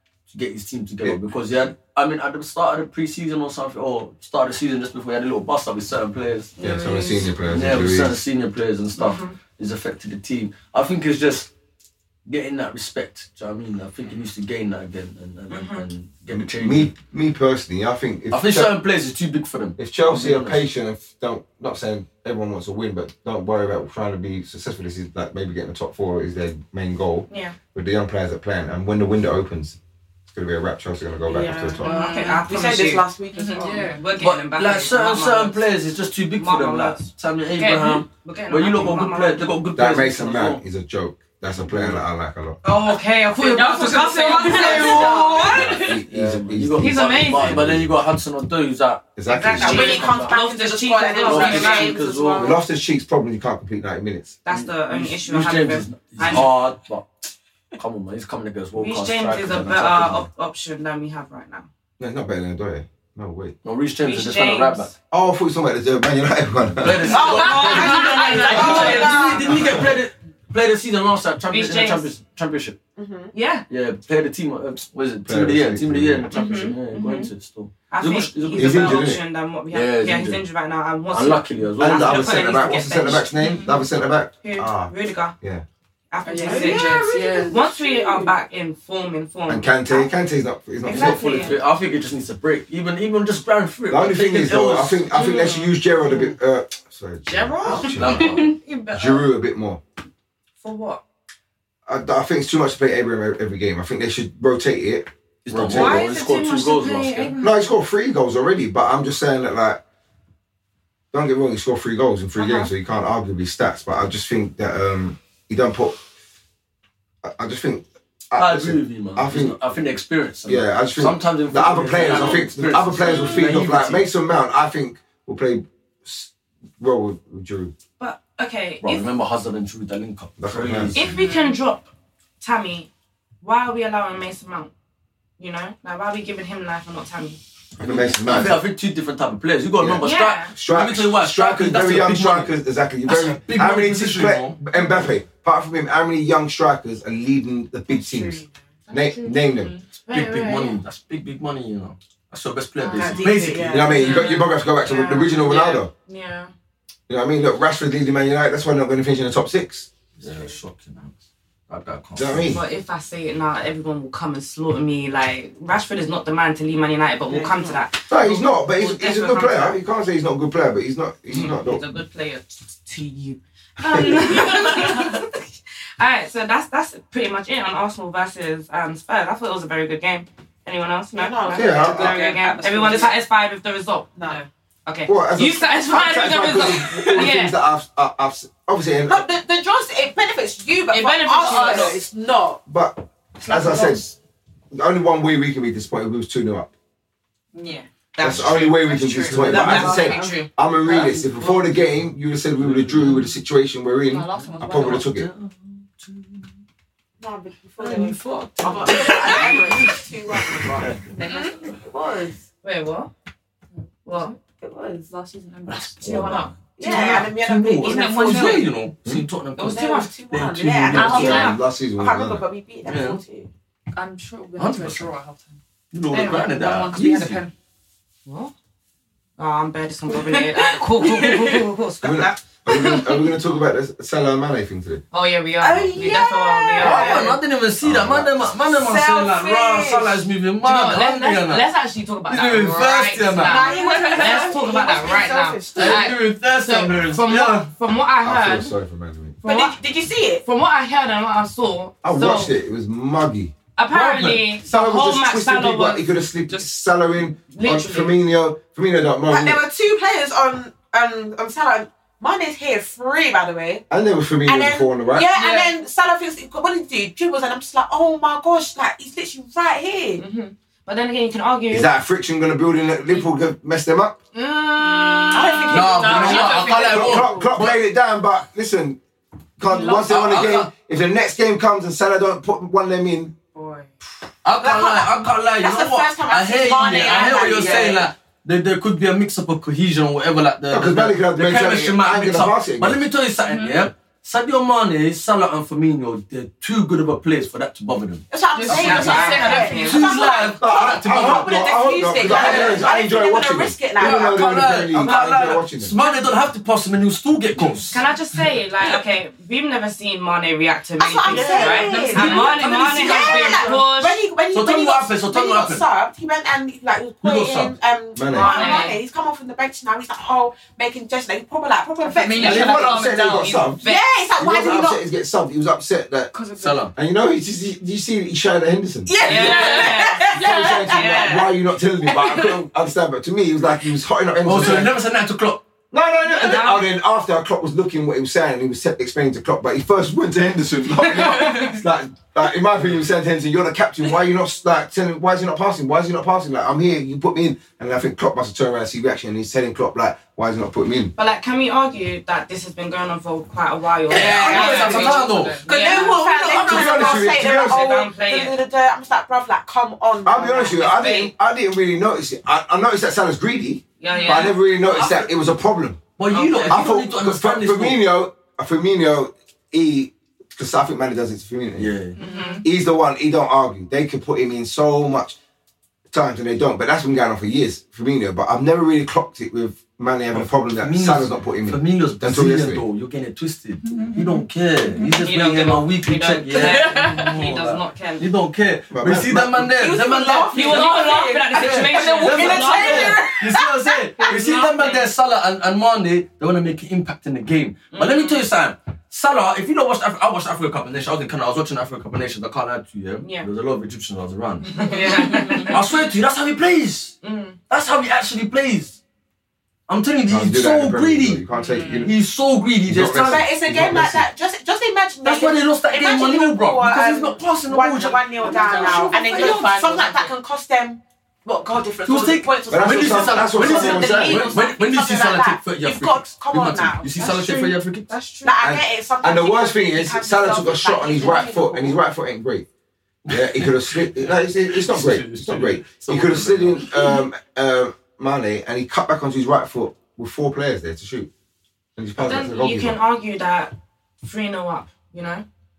to get his team together Yeah. because yeah, I mean, at the start of the preseason or something, or start of the season just before, he had a little bust up with certain players. Yeah, some of the senior players. Yeah, with Luis. certain senior players and stuff, Mm-hmm. it's affected the team. I think it's just getting that respect. Do you know what I mean? I think he needs to gain that again and, and, Mm-hmm. and, and get the change. me, me personally, I think if, I think Che- certain players is too big for them. if Chelsea I'll are be honest. patient and f- don't, not saying everyone wants to win, but don't worry about trying to be successful. This is like maybe getting the top four is their main goal. Yeah. With the young players that playing, and when the window opens, it's gonna be a wrap. Chelsea are gonna go back up to the top. Mm, Well, I think I We promise said this you. last week as well. Yeah, we're getting them But back. like in. certain Mama certain loves. players, it's just too big for Mama them. Like loves. Tammy We're getting Abraham. them- we're getting But you them look back in. got good Mama players. loves. They got good players. That in makes a this man as well. is a joke. That's a player that I like a lot. Oh, Okay, I thought that was He- what he's, a, You he's, got He's Barty, amazing. Barty, But then you got Hudson Odoi, who's that? exactly. Exactly. When he comes back Loftus into the Cheek squad, as and well. it's Loftus like Cheek games as as well. well. Loftus Cheek's problem you can't complete 90 minutes. That's the only issue I Reece have James Oh, with is him. he's And hard, but come on, man, he's coming against world Reece class James strikers. is a and better attackers, man. op- option than we have right now. No, it's not better than Adoye. No way. No, Reece James Reece is just a right James. back. Oh, I thought you were talking about the Man United one. Play the season. Oh, Didn't he- Didn't he get play the play the season last time? Champions, Reece in the James. champions, championship. Yeah, Yeah, play the team. Uh, what is it? Team of Player of the the year. season. Team of the year in the championship. Yeah, going to it still. Mm-hmm. I He's a think good- he's a good- he's a better injured, isn't he? option than what we Yeah, have. he's Yeah, he's injured. injured right now. And what's Unluckily as well. And That's the other the player centre back. needs What's to the get centre back's name? The other centre back. who? Ah, Rudiger. yeah. I think Yeah, he's injured. yeah. Once we are back in form, in form. And Kante. Kante's not. He's not He's Exactly. not fully fit. I think it just needs a break. Even even just ground through. it, The only like, take thing is, it though, else. I think I think they Mm. should use Gerald a bit. Uh, sorry, No, no. Giroud a bit more. For what? I, I think it's too much to play Abraham every game. I think they should rotate it. It's not Why Why is He it scored too two much to goals play last game. No, he scored three goals already, but I'm just saying that like. Don't get me wrong, he scored three goals in 3 Uh-huh. games, so you can't arguably stats. But I just think that um, he don't put. I, I just think. I listen, agree with you, man. I It's think- not- I think the experience. and Yeah, I just think sometimes in the football, other players, it's I not think the experience, other players will it's feed off like naivety. Mason Mount. I think will play s- well with, with Drew. But okay, Bro, if remember Hazard and Giroud that link up. That's what Crazy. I'm saying. if we can drop Tammy, why are we allowing Mason Mount? You know, like why are we giving him life and not Tammy? I think Mason I think, I Mount. think two different type of players. You got to remember, Yeah. strike. Let me Strikers, tell you why strikers, strikers. That's very a young big money. strikers, exactly. That's Very, a big how money many position, play, Mbappe? Apart from him, how many young strikers are leading the big teams? Na- name them. Big big money. That's big big money. You know, that's your best player That's basically. deep, Basically, yeah. You know what I mean? You got, you're going to have to go back to the original Ronaldo. Yeah. You know what I mean? Look, Rashford leading Man United. That's why they're not going to finish in the top six. yeah, shocking. man. That guy can't. Do you know what I mean? But if I say it now, everyone will come and slaughter me. Like Rashford is not the man to lead Man United, but we'll come to that. No, he's not. But he's, We'll he's a definitely good come to player. that. You can't say he's not a good player, but he's not. He's not. He's a good player t- to you. Oh, Um, all right, so that's that's pretty much it on Arsenal versus um, Spurs. I thought it was a very good game. Anyone else? No, No, no. yeah, It was a I- very good game. I- Everyone is satisfied with the result. No. Okay. Well, as a- you satisfied with the Satisfied because of all result? the things yeah. that I've, I- I've s- obviously, and- But the, the draws, it benefits you, but It for benefits us, you, no, it's not. but as I said, the only one way we can be disappointed we was two 0 up. Yeah. That's, the only way we can be disappointed. But That- as I that's said, I'm a realist. If before the game you would have said we would have drew with the situation we're in, No, I last one was probably would one. have took it. No, but before they were fucked. I got- I got two right. It was. Wait, what? What? It was last season. remember? Two one up. Yeah, and then we had a big Wasn't it it was one two- way? You know, see Tottenham. It was come- two one, two Yeah, one. two Yeah, one, and I yeah. was like, last season, I we can't won remember, it. but we beat them Yeah. four two. I'm sure we went to a 100%. draw at halftime. You know, they Anyway, grinded one that. one 'cause we had a Easy. pen. What? Oh, I'm bad at some bobbing it. Alright, Cool, cool, cool, cool, cool, cool. Are we Scrap gonna- that. are we gonna- are we going to talk about the Salah and Mane thing today? Oh yeah, we are. Oh, we definitely Oh, are. man, We are. I didn't even see that. Man, them, man, them are saying like, "Rah, Salah's moving Do you know mad." what? Let- hungry let's, and that. let's actually talk about He's that doing right thirsty and that. now. Nah, he wasn't Let's selfish. talk about He that wasn't right now. selfish. Alright, You're doing thirsty so and there's- from yeah. what from what I I feel heard, sorry for Mane. mate. from what, But did, did you see it? from what I heard and what I saw, I so watched it. It was muggy. Apparently, the Salah was whole just match twisting Salah people. out. was He could have slipped Salah in on literally. Firmino. Firmino don't Like, mind. there were two players on um, on Salah. Mine is here free, by the way. And there were Firmino And then, before on the right. yeah, and then Salah thinks, what did he do? Dribbles, and I'm just like, oh my gosh, like he's literally right here. But then again, you can argue. Is that friction going to build in that Liverpool could mess them up? Mm, I don't think Nah, but you know I don't what? I Oh. can't let Klopp, it Klopp, Klopp laid it down, but listen, Can't, once they won a game, if the next game comes and Salah don't put one of them in, Boy. I can't lie. I can't lie. You That's know the what? first time I I've hear seen you. Barney yeah. I hear and what you're Barney, saying. yeah. Like there, there could be a mix up of cohesion or whatever. Like the, the, because Barney could have the been chemistry Salah might and mix gonna up. pass it But again. let me tell you something. Yeah, Sadio Mane, Salah, and Firmino, they're too good of a players for that to bother them. That's what I'm saying. that's That's what I'm saying. right. I don't Who's think- live? No, I, To I, be I hope honest. not. I hope not. Because I, I enjoy- don't I think enjoy they're watching gonna it. risk it Even now. though I they're in can't lie. the Premier League, I I can't enjoy lie. watching it. Mane don't have to pass him and he'll still get goals. Can I just say, like, okay, we've never seen Mane react to many That's what I'm things, saying. right? And Mane, I've never seen Mane has Yeah. been pushed. When he when he So when tell he me what got, happened, so when tell he me what got subbed, he went and like was got putting in um Mane. Mane. He's come off from the bench now. He's like oh making gestures, like proper like proper effect. And he wasn't upset that he got subbed. Yeah, it's like He why did wasn't he upset not? he's getting subbed. He was upset that. Salah. And you know, he just, he, you see, that he shouted at Henderson. Yeah, Yeah. So he shouted to him, like, Yeah. Why are you not telling me? But I couldn't understand. But to me, it was like he was hotting up Henderson. Oh, so like, you never said nine o'clock. No, no, no. And then, oh, then after Klopp was looking what he was saying, and he was set- explaining to Klopp, but he first went to Henderson. Like, like, like, in my opinion, he was saying to Henderson, "You're the captain. Why are you not like telling? Why is he not passing? Why is he not passing? Like, I'm here. You put me in." And I think Klopp must have turned around and see reaction, and he's telling Klopp like, "Why is he not putting me in?" But like, can we argue that this has been going on for quite a while? I know it's Yeah. a Salah though. Because Yeah. they will. I'm They just will honest not with you, say to be they're honest with you. oh. da, da, da, da. I'm just like, bruv, like, come on. I'll be honest with you. I didn't. bait. I didn't really notice it. I, I noticed that Salah's greedy, Yeah, but I yeah. never really noticed that it was a problem. But you know, I you don't thought need to understand this. though. Firmino, Firmino, he because I think Manny does it to Firmino. Yeah. He's the one. He don't argue. They can put him in so much times and they don't. But that's been going on for years, Firmino. But I've never really clocked it with Manny having a problem that Salah's not putting him in. Firmino's Until Brazilian yesterday. though. You're getting it twisted. You don't care. You just He don't bring him give a a- weekly he check. don't Yeah. care. He does not care. You don't care. But But you man- see that man there. He was That even man laughing. He there. was Yeah. not laughing at the situation. then walking He was in the laughing. trailer. You see what I'm saying? You see them man there, Salah and, and Mane, they want to make an impact in the game. But let me tell you something. Salah, if you don't watch, Af- I watched Africa Cup of Nations. I was in Canada. I was watching Africa Cup of Nations. I can't lie to you. Yeah? Yeah. Mm-hmm. There was a lot of Egyptians I was around. Yeah. I swear to you, that's how he plays. That's how he actually plays. I'm telling you, You can't do he's that in so the Premier League, though. greedy. You can't take. You, He's so greedy. There's not times- But it's a He's game not like that. Just, just imagine. That's why they lost that game imagine 1-0, Liverpool bro, are, because he's um, not passing the one, ball, Jack. One nil down now, and then Sure, just fine. something like that can cost them. What goal difference? He was or the taking- points or But that's when you something. see what Salah, that's what when you see- Salah was when- saying. when- when- when you see Something Salah like take that. thirty You've African- got- come you on must- now. You see Salah take thirty African kicks? That's true. Like, I And, get it. and Sometimes the you worst can- thing you is can Salah took a yourself, shot like, on his you right can- foot, and his right foot ain't great. Yeah, he could have slid. No, it's, it's not great. It's not great. He could have slid in um, uh, Mane, and he cut back onto his right foot with four players there to shoot, and he's passed back to the Then you goalkeeper. can argue that 3 0 up, you know?